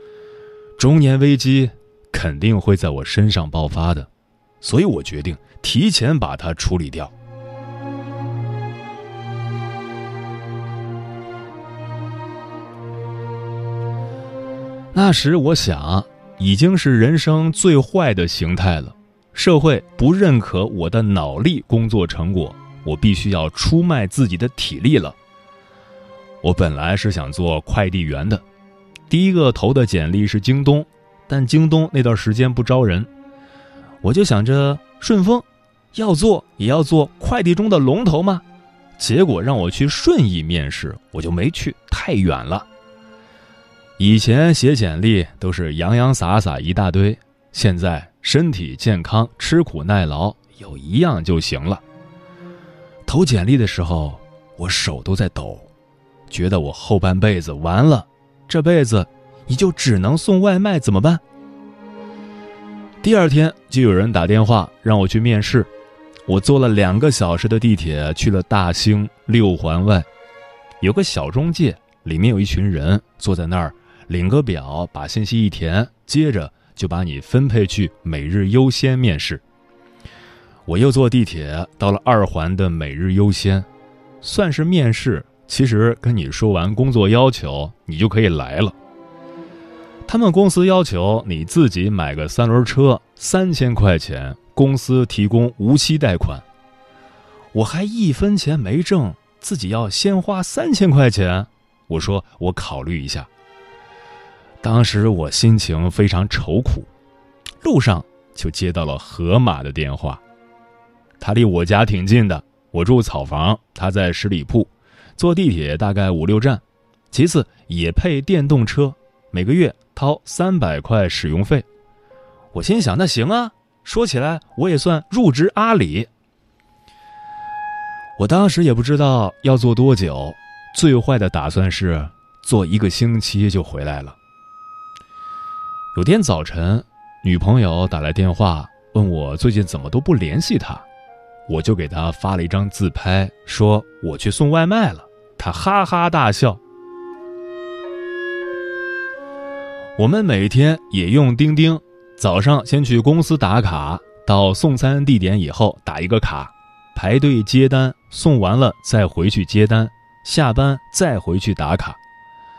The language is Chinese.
中年危机肯定会在我身上爆发的，所以我决定提前把它处理掉。那时我想，已经是人生最坏的形态了。社会不认可我的脑力工作成果，我必须要出卖自己的体力了。我本来是想做快递员的，第一个投的简历是京东，但京东那段时间不招人，我就想着顺丰，要做也要做快递中的龙头嘛。结果让我去顺义面试，我就没去，太远了。以前写简历都是洋洋洒洒一大堆，现在身体健康、吃苦耐劳有一样就行了。投简历的时候，我手都在抖，觉得我后半辈子完了，这辈子你就只能送外卖怎么办？第二天就有人打电话让我去面试，我坐了两个小时的地铁去了大兴六环外，有个小中介，里面有一群人坐在那儿。领个表，把信息一填，接着就把你分配去每日优先面试。我又坐地铁到了二环的每日优先，算是面试。其实跟你说完工作要求，你就可以来了。他们公司要求你自己买个三轮车，三千块钱，公司提供无息贷款。我还一分钱没挣，自己要先花三千块钱。我说我考虑一下。当时我心情非常愁苦，路上就接到了河马的电话。他离我家挺近的，我住草房，他在十里铺，坐地铁大概五六站。其次也配电动车，每个月掏三百块使用费。我心想，那行啊，说起来我也算入职阿里。我当时也不知道要做多久，最坏的打算是做一个星期就回来了。有天早晨，女朋友打来电话问我最近怎么都不联系她，我就给她发了一张自拍，说我去送外卖了。她哈哈大笑。我们每天也用钉钉，早上先去公司打卡，到送餐地点以后打一个卡，排队接单，送完了再回去接单，下班再回去打卡。